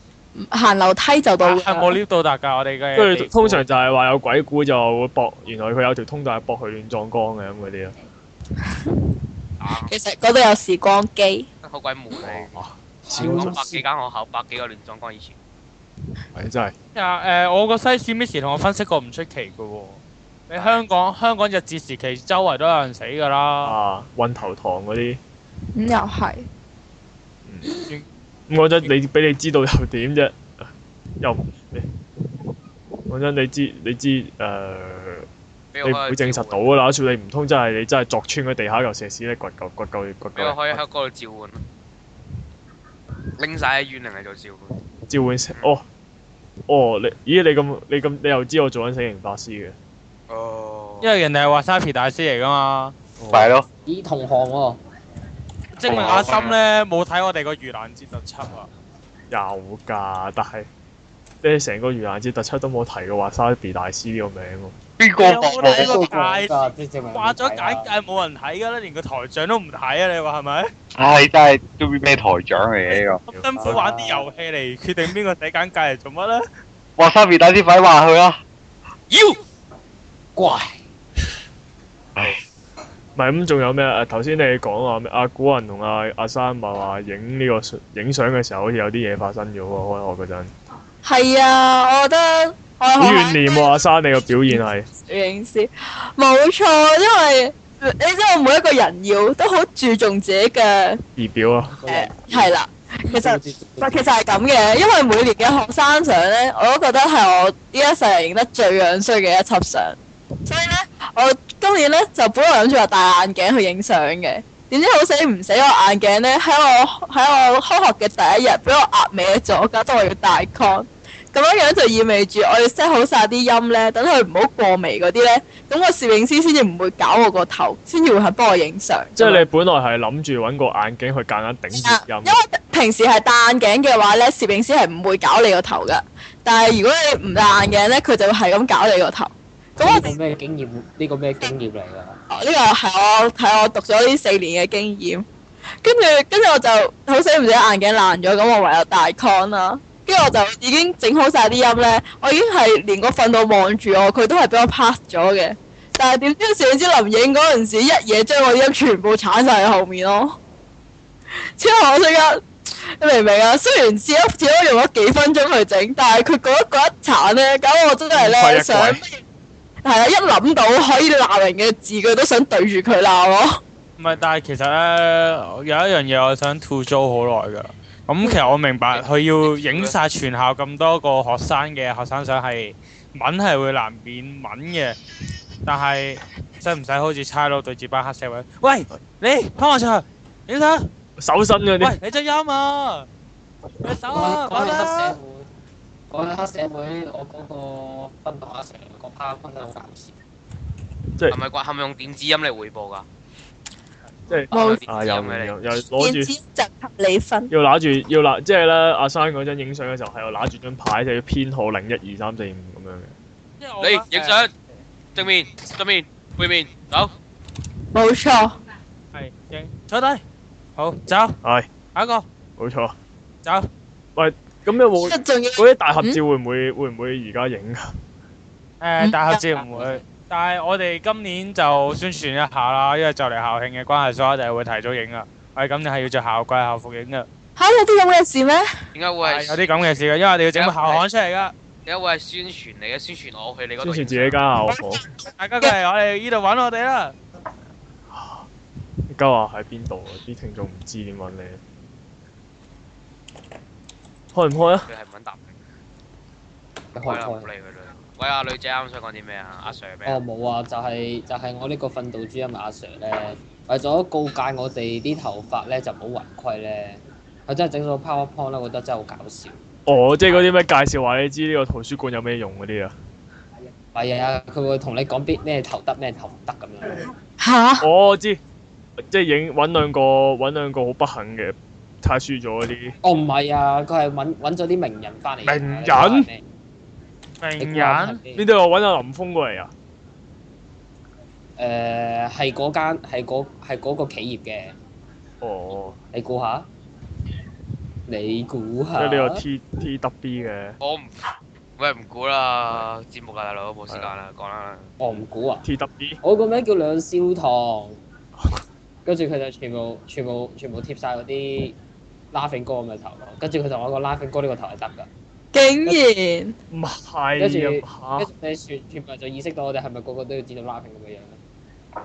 行樓梯就到㗎係啊冇 lift 到達㗎，我哋嘅。跟住通常就係話有鬼故就會搏，原來佢有條通道係搏佢亂撞光嘅咁嗰啲咯。其實嗰度有時光機，真係好鬼悶啊！哇！超嗯講準百幾間學校，百幾個亂葬崗以前。係真係。啊誒，我個西史 Miss 同我分析過唔出奇㗎喎。你香港香港日治時期周圍都有人死㗎啦，啊，運頭堂嗰啲，咁又係。咁講真，你俾你知道又點啫？又你講真，你知你知呃誒、俾我你唔可以會證實到噶啦。所以你唔通真係你真係鑿穿個地下嚿石屎咧，掘嚿掘嚿掘俾我可以喺嚿，嗰度召喚咯。拎晒啲怨靈嚟做召喚。召喚石哦哦，你咦你咁你咁你又知我做緊死刑法師嘅？哦因為人哋係 Wasabi 大師嚟㗎嘛。哦咪係咯，咦同行喎，證明阿森咧冇睇我哋個盂蘭節特輯啊！有㗎，但係你成個盂蘭節特輯都冇提過話沙比大師呢個名喎。邊個你有冇放睇我？過嗰大個即係證明掛咗係啊簡介冇人睇㗎啦，連個台長都唔睇啊！你話係咪？唉，真係都唔知咩台長嚟嘅呢咁辛苦玩啲遊戲嚟決定邊個寫簡介嚟做乜咧？個。哇！沙比大師快話啊佢啦，怪唔係咁，仲有咩啊？頭先你講話咩阿古人同阿阿生咪話影呢個相影相嘅時候，好似有啲嘢發生咗喎。開學嗰陣，係啊，我覺得我好學校怨念喎、阿生你個表現係攝影師，冇錯，因為呃你知我每一個人要都好注重自己嘅儀表啊，誒係啦，其實。但其實係咁嘅，因為每年嘅學生相咧，我都覺得係我呢一世人影得最樣衰嘅一輯相。所以咧，我今年咧就本來諗住話戴眼鏡去影相嘅，點知好死唔死我眼鏡咧喺我喺我開學嘅第一日俾我壓歪咗，搞到我要戴 con。咁樣樣就意味住我要 set 好晒啲音咧，等佢唔好過眉嗰啲咧，咁個攝影師先至唔會搞我個頭，先至會係幫我影相。即係你本來係諗住揾個眼鏡去夾硬頂住啊因音為，平時係戴眼鏡嘅話咧，攝影師係唔會搞你個頭噶。但係如果你唔戴眼鏡咧，佢就會係咁搞你個頭。咁我呢個哋咩經驗？呢個咩經驗嚟㗎？呢個係我係我讀咗呢四年嘅經驗。跟住跟住我就好死唔死眼鏡爛咗，咁我唯有戴 con 啦。跟住我就已經整好晒啲音咧，我已經係連個訓導望住我，佢都係俾我 pass 咗嘅。但係點知攝影師臨影嗰陣時，一嘢將我啲音全部鏟晒喺後面咯。超可惜啊！你明唔明啊？雖然只都只都用咗幾分鐘去整，但係佢嗰一嗰一鏟咧，搞到我真係快一咧季想係啊！一諗到可以鬧人嘅字，佢都想對住佢鬧咯。唔係，但係其實咧有一樣嘢我想吐槽好耐㗎。咁其實我明白佢要影晒全校咁多個學生嘅學生相係文係會難免文嘅，但係使唔使好似差佬對住班黑社會？喂，你翻我上去，影相。手身嗰啲喂，你真音啊！你手啊，講玩起黑社啦！會，講起黑社會，我嗰個分黨黑社會個 part 分得好搞笑。係咪掛？係咪用電子音嚟彙報㗎？即係 冇用電啊子音又嘅你又又攞然住之。就給你分，要揦住要揦，即係咧阿生嗰陣影相嘅時候係要揦住張牌，就要編號零一二三四五咁樣嘅。你影相，正面、側面、背面，走。冇錯。係影坐低，好走，係下一個冇錯。走。咁有冇即係仲要嗰啲大合嗯照會唔會會唔會而家影啊？誒，大合照唔會，但係我哋今年就宣傳一下啦，因為就嚟校慶嘅關係，所以我哋會提早影啊。我哋今年係要着校季校服影噶，吓有啲咁嘅事咩？點解會係係有？啲咁嘅事嘅，因為我哋要整個校刊出嚟噶。點解會係宣傳你嘅？宣傳我去你嗰宣傳度影相。自己家啊！我講大家過嚟我哋呢度揾我哋啦。而家話喺邊度啊？啲聽眾唔知點揾你。開唔開啊？佢係唔肯答你你。開開唔啦，唔好開？理佢啦。喂，阿女仔啱啱想講啲咩啊？阿 Sir 咩啊哦，？冇啊，就係、就係、我呢個訓導主任阿 Sir 咧，為咗告誡我哋啲頭髮咧就唔好違規咧，佢真係整咗個 PowerPoint 咧，我覺得真係好搞笑。哦，即係嗰啲咩介紹話你知呢個圖書館有咩用嗰啲啊？係啊，佢會同你講邊咩頭得咩頭唔得咁樣。吓哦我知，即係影揾兩個揾兩個好不幸嘅，太輸咗嗰啲。哦，唔係啊，佢係揾揾咗啲名人翻嚟呃㗎。名人名名人嗯呢人？度又揾阿林峰過嚟啊！誒呃係嗰間係嗰係嗰個企業嘅，哦，你估下？你估即下？係呢個 T T W 嘅我唔，喂唔估啦，節目啊大佬冇時間啦，講啦。我唔估啊！ T W，我個名叫兩少棠，跟住佢就全部全部全部貼晒嗰啲 laughing 哥咁嘅頭咯。跟住佢同我講 laughing 哥呢個頭係得㗎。竟然唔跟係住啊跟住你全全部人就意識到我哋係咪個個都要剪到 laughing 咁嘅樣咧？